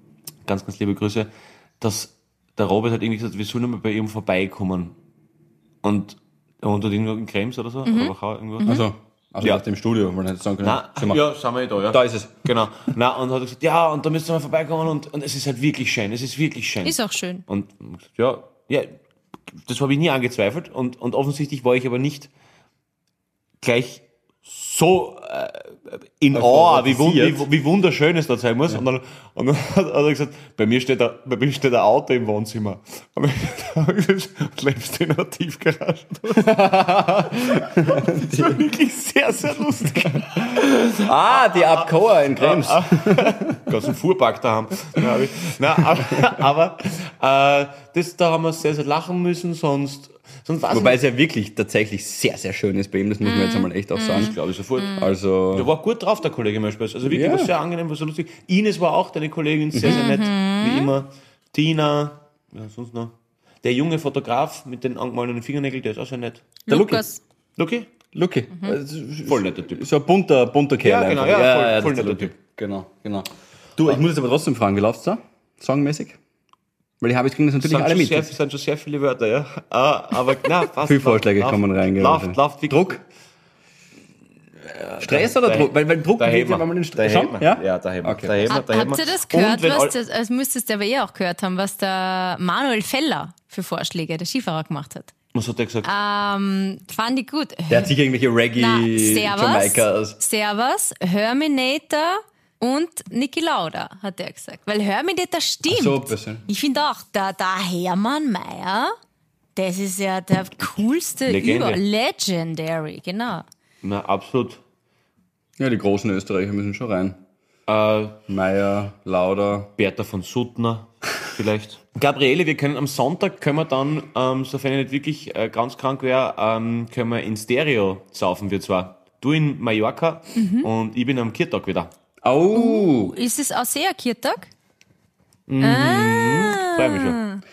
Ganz, ganz liebe Grüße. Dass der Robert hat irgendwie gesagt, wir sollen mal bei ihm vorbeikommen. Und, und hat irgendwo in Krems oder so, oder Wachau, irgendwo. Also, also Ja. nach dem Studio, weil er nicht sagen können. Na, schau mal. ja, sind wir eh da, ja. Da ist es. Genau. Na, und hat gesagt, ja, und da müssen wir vorbeikommen und, und es ist halt wirklich schön, es ist wirklich schön. Ist auch schön. Und gesagt, ja, ja, das habe ich nie angezweifelt und, und offensichtlich war ich aber nicht gleich so äh, in Awe, wie, wund, wie, wie wunderschön es da sein muss. Und dann, und dann hat hat er gesagt, bei mir steht ein, bei mir steht ein Auto im Wohnzimmer. Und dann habe ich gesagt, lebst du in einer Tiefgarage? das war wirklich sehr, sehr lustig. Ah, die Abkoa in Krems. Ah, ganzen Fuhrpark da haben. Nein, aber aber äh, das, da haben wir sehr, sehr lachen müssen, sonst, sonst war Wobei es ja wirklich tatsächlich sehr, sehr schön ist bei ihm, das muss Mhm. man jetzt einmal echt auch sagen. glaube ich sofort. Also, Der war gut drauf, der Kollege Meschbeiß. Also wirklich Ja. was sehr angenehm, was sehr lustig. Ines war auch deine Kollegin, sehr, sehr nett, Mhm. wie immer. Tina, ja, sonst noch. Der junge Fotograf mit den angemalten Fingernägeln, der ist auch sehr nett. der Lukas, Lucky? Lucky. Also, Voll netter Typ. So ein bunter, bunter Mhm. Kerl. Ja, genau, einfach. ja, voll- voll das ist der netter Lucky. Genau, genau. Du, ich muss jetzt aber trotzdem fragen, wie läuft's da? Songmäßig? Weil die Habits kriegen das natürlich Sind alle schon, mit. sehr, sind schon sehr viele Wörter, ja. Ah, aber na, passt. Viele Vorschläge Läuft, kommen rein. gell? also. Läuft, läuft, wie- Druck? Stress oder da- Druck? Weil, weil Druck da geht hätten ja, wir- wenn man den da Stress Schon? hätten wir- Ja? Ja, da hätten wir- Okay. da hätten wir- hab, da hätten habt ihr wir. das Und gehört, wenn all- was das, das müsstest ihr aber eh auch gehört haben, was der Manuel Feller für Vorschläge, der Skifahrer, gemacht hat. Was hat er gesagt? Ähm, fand ich gut. Der hat sicher irgendwelche Na, Reggae, Servus, Jamaikas. Servus, Herminator und Niki Lauda, hat er gesagt. Weil Herminator stimmt. Ach so, ein bisschen. Ich finde auch, der, der Hermann Mayer, das ist ja der coolste Legende. über Legendary, genau. Na, absolut. Ja, die großen Österreicher müssen schon rein. Äh, Meier, Lauder. Bertha von Suttner vielleicht. Gabriele, wir können am Sonntag, können wir dann, ähm, sofern ich nicht wirklich äh, ganz krank wäre, ähm, können wir in Stereo saufen wir zwar. Du in Mallorca und ich bin am Kirtag wieder. Uh. Oh! Ist es Ausseherkirtag? Freue mich schon.